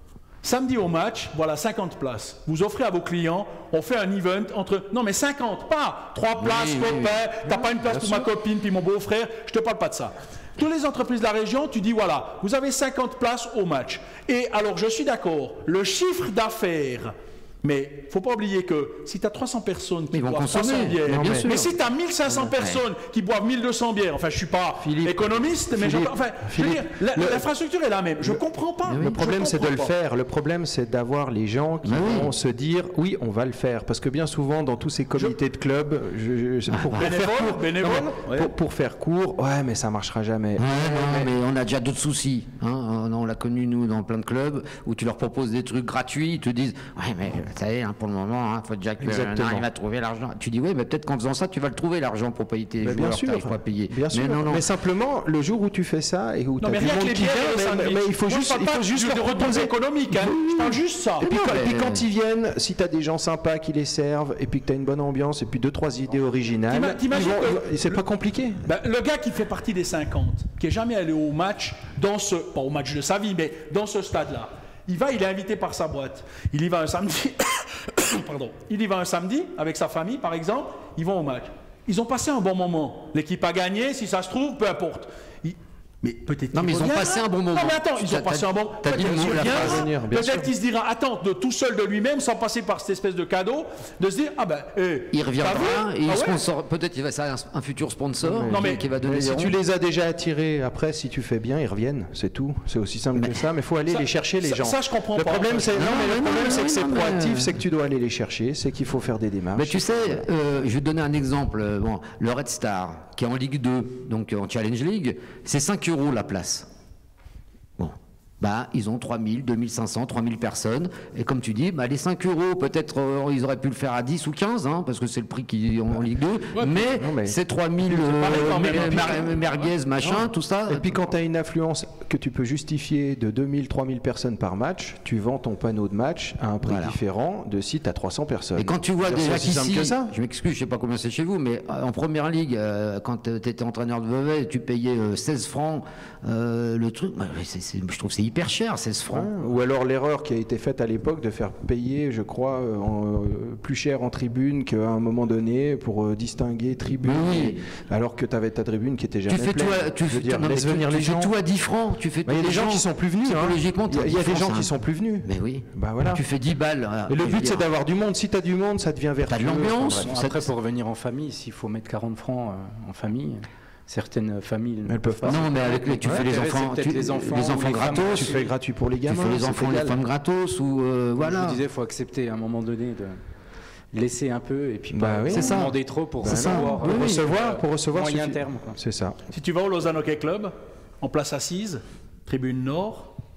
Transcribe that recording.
Samedi au match, voilà 50 places. Vous offrez à vos clients, on fait un event entre. Non, mais 50, pas 3 places, oui, copain, oui. t'as pas une place pour ma copine puis mon beau-frère, je te parle pas de ça. Toutes les entreprises de la région, tu dis voilà, vous avez 50 places au match. Et alors, je suis d'accord, le chiffre d'affaires. Mais faut pas oublier que si tu as 300 personnes qui boivent consommer. 300 bières, Non, mais, si tu as 1500 personnes qui boivent 1200 bières, enfin je suis pas Philippe, économiste, mais Philippe, enfin, je veux dire, l'infrastructure est la même. Je comprends pas. Le problème, c'est de le faire. Le problème, c'est d'avoir les gens qui oui. vont se dire oui, on va le faire. Parce que bien souvent, dans tous ces comités de club, je, je- pour, faire Bénévole, court, bénévole, ouais. pour, pour faire court, ouais, mais ça marchera jamais. Ouais, non, mais on a déjà d'autres soucis. hein. On l'a connu, nous, dans plein de clubs, où tu leur proposes des trucs gratuits, ils te disent Ouais, mais ça y est, hein, pour le moment, il faut déjà qu'on Exactement. arrive à trouver l'argent. Tu dis Oui, mais peut-être qu'en faisant ça, tu vas le trouver, l'argent, pour payer tes Mais joueurs, bien sûr, pas à payer. bien sûr. Mais non, non. Mais simplement, le jour où tu fais ça et où tu as mais du monde qui vient, mais- il faut Moi, je juste, parle il pas faut juste de proposer. économiques, hein. Je parle juste ça. Et puis, Non, quand, mais- et puis quand ils viennent, si tu as des gens sympas qui les servent, et puis que tu as une bonne ambiance, et puis deux, trois idées originales, c'est pas compliqué. Ben, le gars qui fait partie des 50, qui est jamais allé au match, dans ce, pas au match de sa vie, mais dans ce stade-là, il va, il est invité par sa boîte. Il y va un samedi, pardon, il y va un samedi avec sa famille, par exemple, ils vont au match. Ils ont passé un bon moment. L'équipe a gagné, si ça se trouve, peu importe. Mais peut-être Non, mais ils ont passé un bon moment. Non, mais attends, ils ont passé un bon t'as dit le Peut-être qu'il se dira, attends, de tout seul de lui-même, sans passer par cette espèce de cadeau, de se dire, ah ben, eh, Il reviendra et il Ah peut-être il va ça un, un futur sponsor Non, qui- mais- qui va donner si tu les as déjà attirés, après, si tu fais bien, ils reviennent. C'est tout. C'est aussi simple que ça. Mais il faut aller Ça- les chercher, les ça- gens. ça, je comprends le pas, Problème, en fait. c'est, non, Non, mais le problème, c'est que c'est proactif, c'est que tu dois aller les chercher, c'est qu'il faut faire des démarches. Mais tu sais, euh, je vais te donner un exemple. Bon, le Red Star, qui est en Ligue 2, donc en Challenge League, c'est 5 euros la place. Bon. Bah, ils ont 3000, 2500, 3000 personnes. Et comme tu dis, bah, les 5 euros, peut-être euh, ils auraient pu le faire à 10 ou 15, hein, parce que c'est le prix qui est en Ligue 2. mais, non, mais- c'est 3000 pareil quand euh, merguez, machin, tout ça. Et puis quand tu as une affluence que tu peux justifier de 2000, 3000 personnes par match, tu vends ton panneau de match à un prix Voilà. différent de si tu as 300 personnes. Et quand tu vois déjà qu'ici, que ça. je m'excuse, je sais pas combien c'est chez vous, mais euh, en première ligue, euh, quand tu étais entraîneur de Vevey, tu payais euh, 16 francs euh, le truc. bah, je trouve que c'est hyper cher, 16 francs. Ou alors l'erreur qui a été faite à l'époque de faire payer, je crois, euh, en, euh, plus cher en tribune qu'à un moment donné pour euh, distinguer tribune, oui. alors que tu avais ta tribune qui était Tu jamais fais pleine. tu Je veux fais, dire, non, mais laisse tu- venir tu les fais gens. tout à 10 francs. Tu fais Bah, Il y a des gens qui sont plus venus. hein. psychologiquement, Il y a- des gens hein. qui sont plus venus. Mais oui. Bah voilà. Tu fais 10 balles. Et le Je but, c'est d'avoir du monde. Si tu as du monde, ça devient vertueux. T'as de l'ambiance. Après, pour revenir en famille, s'il faut mettre 40 francs euh, en famille, certaines familles ne Elles peuvent pas. Non, mais avec les, tu Ouais, fais les enfants, tu- les enfants, les enfants les femmes, gratos. Tu fais gratuit pour les Tu gamins. fais les enfants, les femmes gratos ou euh, Je voilà. vous disais, il faut accepter à un moment donné de laisser un peu et puis Bah pas oui. pas C'est ça. demander trop pour C'est ça. pouvoir Oui, Pour oui. recevoir, pour recevoir moyen terme. C'est ça. Si tu vas au Lausanne Hockey Club, en place assise, tribune nord,